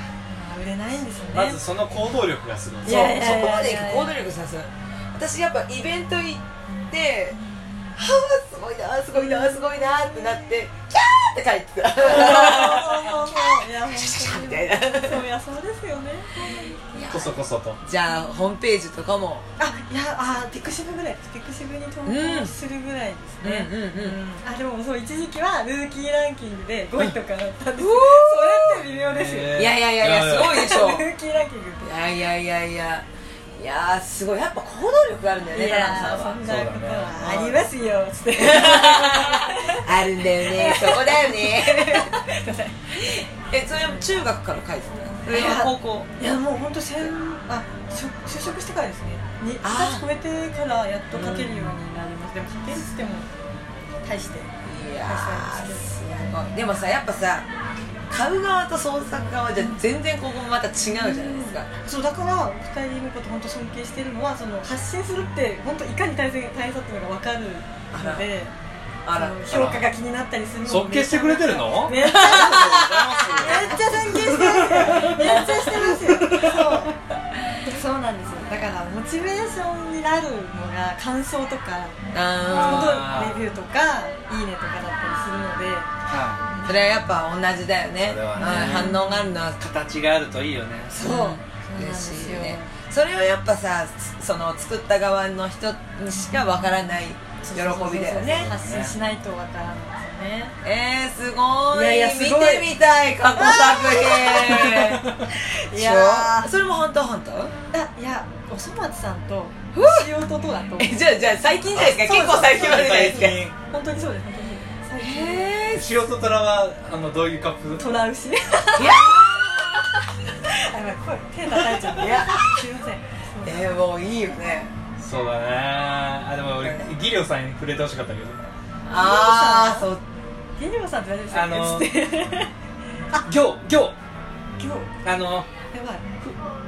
売れないんですよねまずその行動力がすごいいそやういやいやいそやこまでいく行動力さすが私やっぱイベント行ってはあすごいなすごいなすごいなってなってキャーって帰ってたいや本当にみたいなそういやそうですよねこそこそとじゃあホームページとかもあいやあピクシブぐらいピクシブに投稿するぐらいですね、うんうんうんうんあでもそう一時期はルーキーランキングで5位とかだったんですよそれって微妙ですよ、へいやいやいやいやすごいでしょ ルーキーランキングっていやいやいやいやいやーすごいやっぱ行動力があるんだよねい田や中さんそはんなことはそうだねありますよつ ってあるんだよ ねそこだよねすいませんえそれも中学から書いてたのそれは高校いやもう本当先あしょ就職してからですねに二あつ超えてからやっと書けるようになります、でも書けるっつっても大していやーすごいでもさやっぱさ買う側と創作側じゃ全然ここもまた違うじゃないですか、そうだから二人のこと本当尊敬してるのはその発信するって本当いかに大変大変さっていうのが分かるのであらその評価が気になったりするのも尊敬してくれてるのめっち ゃめっちゃ尊敬してますよめっちゃしてますよそうそうなんですよだからモチベーションになるのが感想とかああーレビューとかいいねとかだったりするのではーそれはやっぱ同じだよねそれはねうん反応があるのはい形があるといいよねそうそうなんで嬉すよしいよねそれはやっぱさつその作った側の人にしかわからない喜びだよね発信しないとわからないですえよねー、すごいいやいやすごい見てみたい過去作品 いやーそれもハンターハンターあいやおそ松さんと塩ととだとえじゃあじゃあ最近じゃないですかあ結構最近までじゃないですか最近本当にそうです本当に最近えー塩と虎はあのどういうカップトラウシいやあやばい声手叩いちゃったいやすいませんそうえー、もういいよねそうだねあでも俺ギリョウさんに触れてほしかったけどああそっゲリオさんって誰ですあのかねつって行行 今日あのやばい